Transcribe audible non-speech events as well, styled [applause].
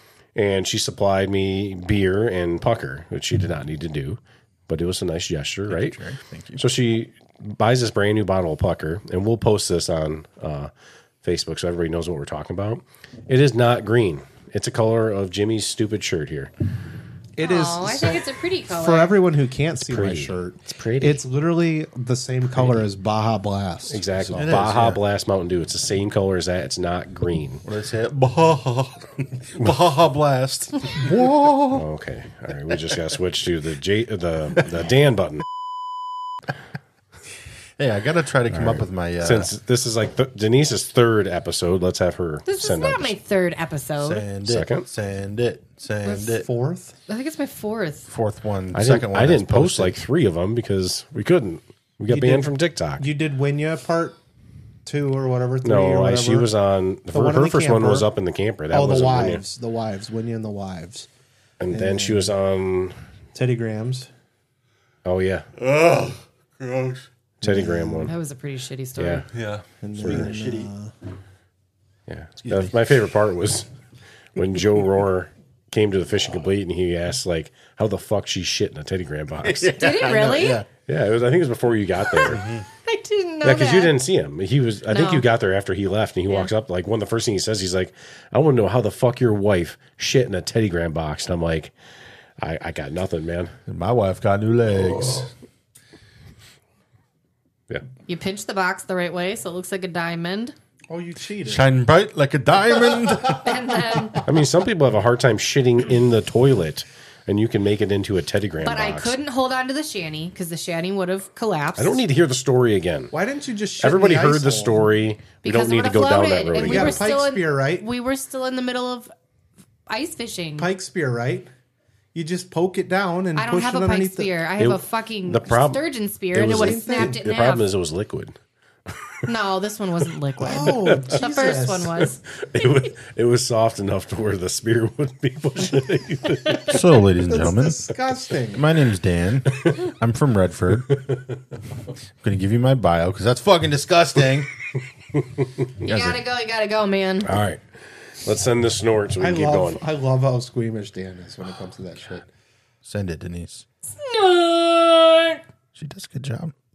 and she supplied me beer and pucker, which she did not need to do, but it was a nice gesture, right? Thank you. So she buys this brand new bottle of pucker, and we'll post this on uh, Facebook so everybody knows what we're talking about. It is not green. It's a color of Jimmy's stupid shirt here. It is. Oh, I so- think it's a pretty color. for everyone who can't see my pretty. shirt, It's pretty. It's literally the same color as Baja Blast. Exactly. It is, Baja yeah. Blast Mountain Dew. It's the same color as that. It's not green. What did I say? Baja, [laughs] Baja Blast. Okay. All right. We just got to switch to the J, the the Dan button Hey, I gotta try to come up with my uh, since this is like th- Denise's third episode. Let's have her This is send not out. my third episode. Send it. Second. Send it. Send it. Fourth, I think it's my fourth. Fourth one. I second didn't. one. I that's didn't post posted. like three of them because we couldn't. We got You banned did- from TikTok. you did Winya part two or whatever. Three or no, I, whatever. she was on. The, fir- one in her the first one camper. was up in the camper. That oh, was the a winner. wives, the wives, Winya and the wives, And then she was on. Teddy Grahams. Oh yeah, Teddy Graham one. That was a pretty shitty story. Yeah, Yeah. yeah. Uh, my favorite part was when Joe Rohrer came to the fishing complete and he asked like, "How the fuck she shit in a Teddy Graham [laughs] box?" Did [laughs] it really? yeah. yeah, it was. I think it was before you got there. [laughs] Mm-hmm. I didn't know Yeah, that. because you didn't see him. He was. I think No. you got there after he left, and he walks up. Like one of the first thing he says, he's like, "I want to know how the fuck your wife shit in a Teddy Graham box." And I'm like, "I, I got nothing, man." My wife got new legs. Yeah, You pinch the box the right way, so it looks like a diamond. Oh, you cheated. Shine bright like a diamond. And [laughs] then, I mean, some people have a hard time shitting in the toilet, and you can make it into a Teddy Graham but I box. couldn't hold on to the shanty because the shanty would have collapsed. I don't need to hear the story again. Why didn't you just? Shit in Everybody the heard ice the hole? story. We Because don't it need to would've go down that floated, road and we again. were got a pike still in, spear, right? We were still in the middle of ice fishing. Pike spear, right? You just poke it down and I don't push have it a pike underneath. the- spear. I It- have a fucking the prob- sturgeon spear, it and it was would a- have snapped it in The half. problem is it was liquid. [laughs] no, this one wasn't liquid. Oh, [laughs] the first one was. It was it was soft enough to where the spear [laughs] wouldn't be pushing it. So, ladies and That's gentlemen, disgusting. my name's Dan. I'm from Redford. I'm going to give you my bio because that's fucking disgusting. You gotta go. You gotta go, man. All right, let's send this snort so we I can keep love, going. I love how squeamish Dan is when it comes to that shit. Send it, Denise. She does a good job.